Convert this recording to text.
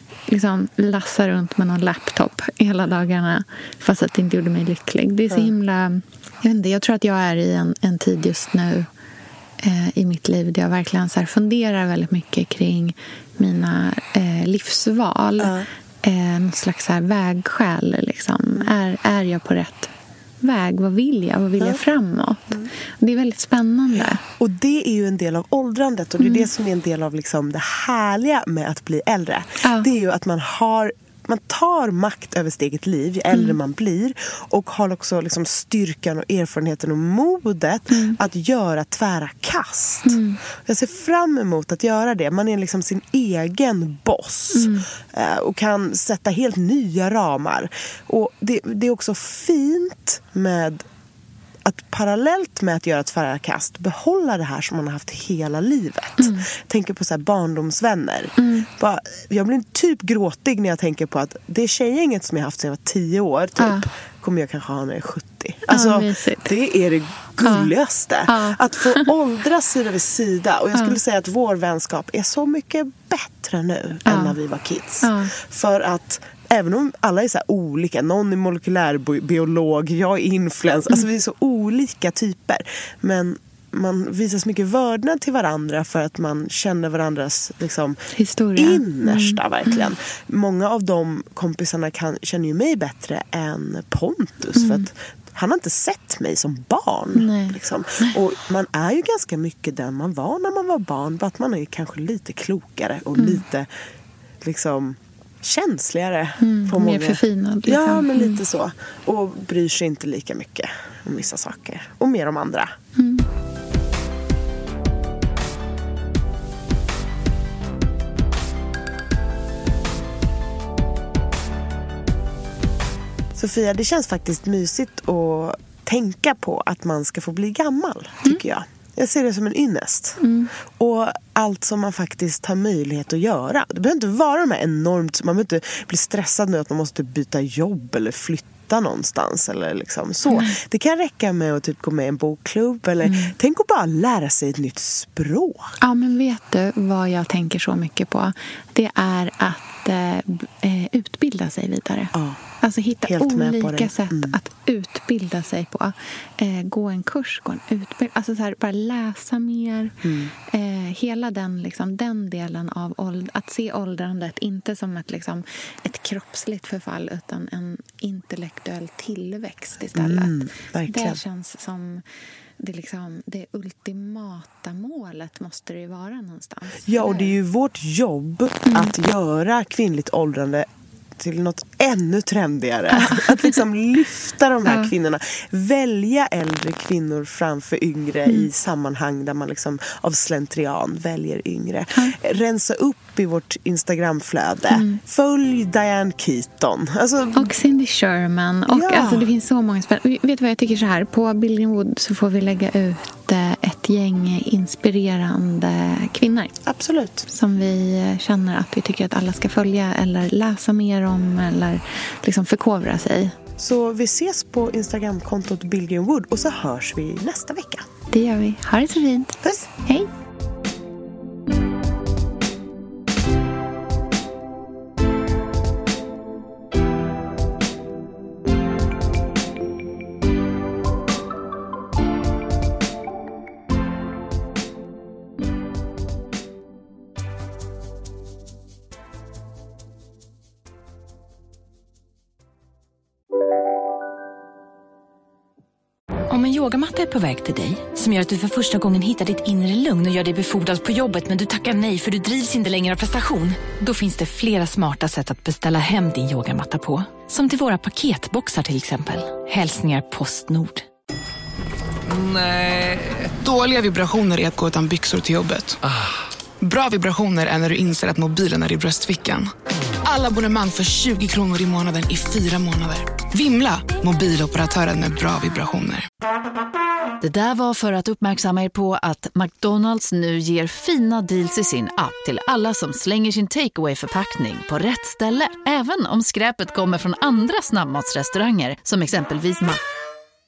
liksom lassa runt med någon laptop hela dagarna fast att det inte gjorde mig lycklig. Det är så himla... Jag, inte, jag tror att jag är i en, en tid just nu eh, i mitt liv där jag verkligen så funderar väldigt mycket kring mina eh, livsval. Uh eh, slags här vägskäl. Liksom. Är, är jag på rätt väg? Vad vill jag? Vad vill jag framåt? Mm. Det är väldigt spännande. Och det är ju en del av åldrandet och det är mm. det som är en del av liksom det härliga med att bli äldre. Ja. Det är ju att man har man tar makt över sitt eget liv ju äldre mm. man blir och har också liksom styrkan och erfarenheten och modet mm. att göra tvära kast. Mm. Jag ser fram emot att göra det. Man är liksom sin egen boss mm. eh, och kan sätta helt nya ramar. Och det, det är också fint med att parallellt med att göra tvära kast behålla det här som man har haft hela livet. Mm. tänker på så här barndomsvänner. Mm. Bara, jag blir typ gråtig när jag tänker på att det tjejgänget som jag har haft sedan jag var tio år typ, ja. kommer jag kanske ha när jag är 70. Alltså, ja, det är det gulligaste. Ja. Att få åldras sida vid sida. Och jag skulle säga att vår vänskap är så mycket bättre nu än när vi var kids. För att även om alla är så olika, någon är molekylärbiolog, jag är influencer, alltså vi är så olika typer. Men man visar så mycket vördnad till varandra för att man känner varandras liksom, Historia. innersta. Mm. verkligen. Många av de kompisarna kan, känner ju mig bättre än Pontus. Mm. För att han har inte sett mig som barn. Liksom. Och man är ju ganska mycket den man var när man var barn. Bara att man är kanske lite klokare och mm. lite liksom känsligare. Mm, på mer förfinad. Liksom. Ja, men lite mm. så. Och bryr sig inte lika mycket om vissa saker. Och mer om andra. Mm. Sofia, det känns faktiskt mysigt att tänka på att man ska få bli gammal, tycker mm. jag. Jag ser det som en ynnest. Mm. Och allt som man faktiskt har möjlighet att göra. Det behöver inte vara de här enormt... Man behöver inte bli stressad nu att man måste byta jobb eller flytta någonstans. Eller liksom så. Mm. Det kan räcka med att typ gå med i en bokklubb. Eller mm. Tänk att bara lära sig ett nytt språk. Ja, men vet du vad jag tänker så mycket på? Det är att eh, eh utbilda sig vidare. Ja. Alltså hitta Helt olika sätt mm. att utbilda sig på. Eh, gå en kurs, gå en utbildning. Alltså så här, bara läsa mer. Mm. Eh, hela den, liksom, den delen av åld att se åldrandet inte som ett, liksom, ett kroppsligt förfall utan en intellektuell tillväxt istället. Mm, det känns som det, liksom, det ultimata målet måste det ju vara någonstans. Ja, och det är ju vårt jobb mm. att göra kvinnligt åldrande till något ännu trendigare. Att liksom lyfta de här kvinnorna. Välja äldre kvinnor framför yngre mm. i sammanhang där man liksom av slentrian väljer yngre. Rensa upp i vårt Instagramflöde. Mm. Följ Diane Keaton. Alltså, och Cindy Sherman. Och ja. alltså, det finns så många spännande. Vet du vad jag tycker så här? På Building Wood så får vi lägga ut eh, ett gäng inspirerande kvinnor. Absolut. Som vi känner att vi tycker att alla ska följa eller läsa mer om eller liksom förkovra sig. Så vi ses på Instagramkontot Billgren Wood och så hörs vi nästa vecka. Det gör vi. Ha det så fint. Puss. Hej. Yogamatta är på väg till dig, som gör att du för första gången hittar ditt inre lugn och gör dig befordrad på jobbet men du tackar nej för du drivs inte längre av prestation. Då finns det flera smarta sätt att beställa hem din yogamatta på. Som till våra paketboxar till exempel. Hälsningar Postnord. Nej. Dåliga vibrationer är att gå utan byxor till jobbet. Ah. Bra vibrationer är när du inser att mobilen är i bröstfickan. Alla abonnemang för 20 kronor i månaden i fyra månader. Vimla! Mobiloperatören med bra vibrationer. Det där var för att uppmärksamma er på att McDonalds nu ger fina deals i sin app till alla som slänger sin takeaway förpackning på rätt ställe. Även om skräpet kommer från andra snabbmatsrestauranger som exempelvis Ma...